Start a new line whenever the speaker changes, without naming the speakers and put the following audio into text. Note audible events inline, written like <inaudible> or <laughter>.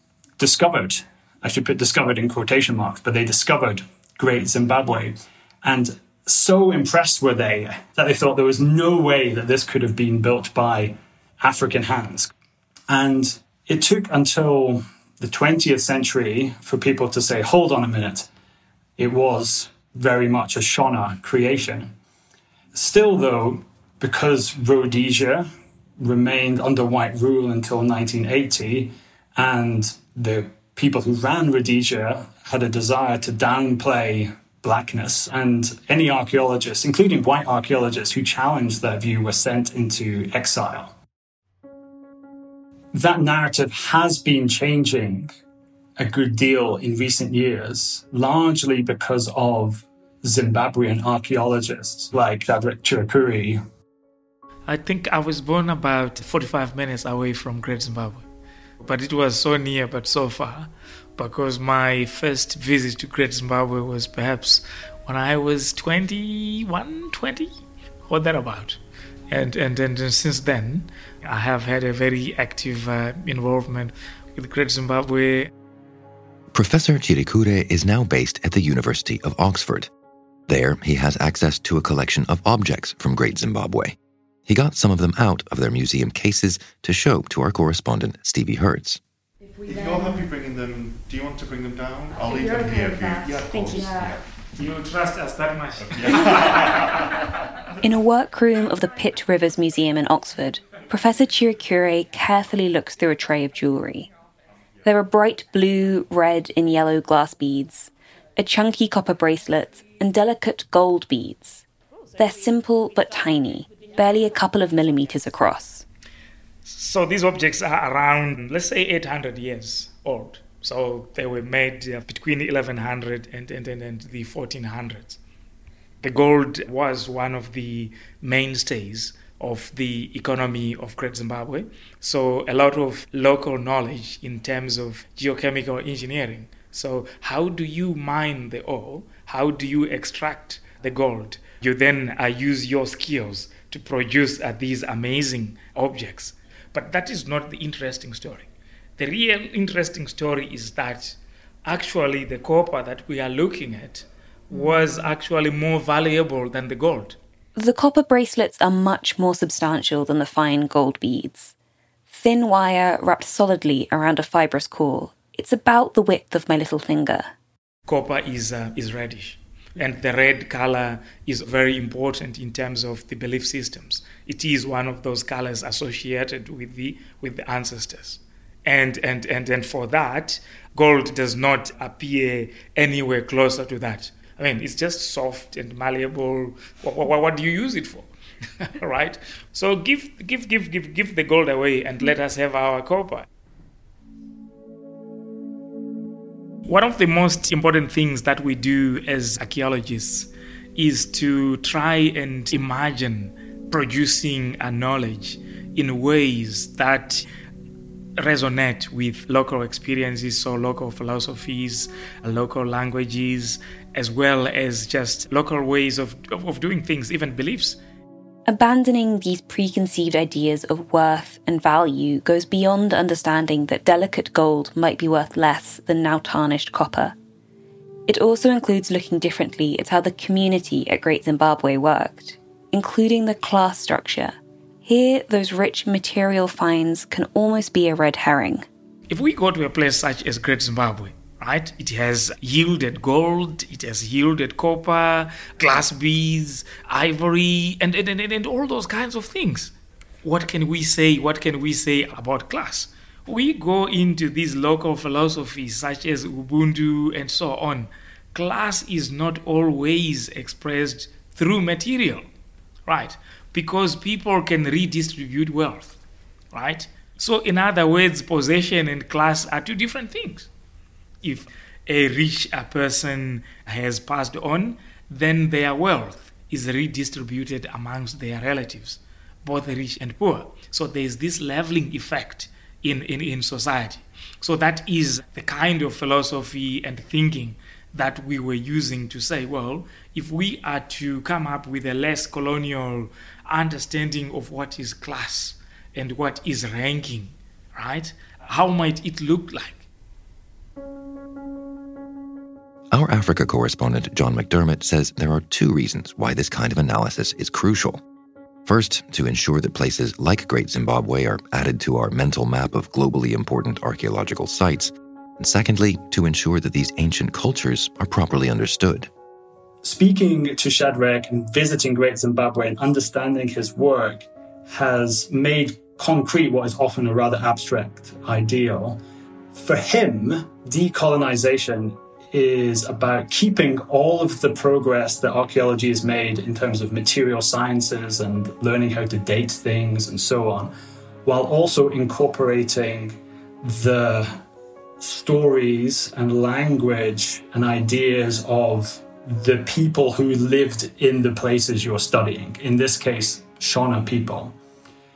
discovered, I should put discovered in quotation marks, but they discovered Great Zimbabwe. And so impressed were they that they thought there was no way that this could have been built by African hands. And it took until the 20th century for people to say, hold on a minute, it was very much a Shona creation. Still, though, because Rhodesia remained under white rule until 1980, and the people who ran Rhodesia had a desire to downplay blackness, and any archaeologists, including white archaeologists who challenged that view, were sent into exile. That narrative has been changing a good deal in recent years, largely because of Zimbabwean archaeologists like Shadrach Chirikure.
I think I was born about 45 minutes away from Great Zimbabwe, but it was so near but so far because my first visit to Great Zimbabwe was perhaps when I was 21, 20, or thereabout. And, and, and since then, I have had a very active uh, involvement with Great Zimbabwe.
Professor Chirikure is now based at the University of Oxford. There, he has access to a collection of objects from Great Zimbabwe. He got some of them out of their museum cases to show to our correspondent, Stevie Hertz.
If you're happy bringing them, do you want to bring them down? I'll leave them here. If you, yeah,
Thank you. Yeah. You trust us that much. <laughs>
In a workroom of the Pitt Rivers Museum in Oxford, Professor Chirikure carefully looks through a tray of jewellery. There are bright blue, red, and yellow glass beads, a chunky copper bracelet, and delicate gold beads. They're simple but tiny, barely a couple of millimetres across.
So these objects are around, let's say, 800 years old. So they were made uh, between 1100 and, and, and, and the 1400s. The gold was one of the mainstays of the economy of Great Zimbabwe. So a lot of local knowledge in terms of geochemical engineering. So how do you mine the ore? How do you extract the gold? You then uh, use your skills to produce uh, these amazing objects. But that is not the interesting story. The real interesting story is that actually the copper that we are looking at was actually more valuable than the gold.
The copper bracelets are much more substantial than the fine gold beads. Thin wire wrapped solidly around a fibrous core. It's about the width of my little finger.
Copper is, uh, is reddish, and the red color is very important in terms of the belief systems. It is one of those colors associated with the, with the ancestors. And, and, and, and for that, gold does not appear anywhere closer to that. I mean, it's just soft and malleable. What, what, what do you use it for? <laughs> right? So give, give, give, give, give the gold away and let us have our copper. One of the most important things that we do as archaeologists is to try and imagine producing a knowledge in ways that resonate with local experiences, so local philosophies, local languages, as well as just local ways of, of, of doing things, even beliefs.
Abandoning these preconceived ideas of worth and value goes beyond understanding that delicate gold might be worth less than now tarnished copper. It also includes looking differently at how the community at Great Zimbabwe worked, including the class structure. Here, those rich material finds can almost be a red herring.
If we go to a place such as Great Zimbabwe, right? It has yielded gold, it has yielded copper, glass beads, ivory, and, and, and, and all those kinds of things. What can we say? What can we say about class? We go into these local philosophies such as Ubuntu and so on. class is not always expressed through material, right? Because people can redistribute wealth, right? So, in other words, possession and class are two different things. If a rich a person has passed on, then their wealth is redistributed amongst their relatives, both rich and poor. So, there's this leveling effect in, in, in society. So, that is the kind of philosophy and thinking that we were using to say, well, if we are to come up with a less colonial understanding of what is class and what is ranking, right? How might it look like?
Our Africa correspondent, John McDermott, says there are two reasons why this kind of analysis is crucial. First, to ensure that places like Great Zimbabwe are added to our mental map of globally important archaeological sites. And secondly, to ensure that these ancient cultures are properly understood.
Speaking to Shadrach and visiting Great Zimbabwe and understanding his work has made concrete what is often a rather abstract ideal. For him, decolonization is about keeping all of the progress that archaeology has made in terms of material sciences and learning how to date things and so on, while also incorporating the stories and language and ideas of the people who lived in the places you're studying. In this case, Shona people.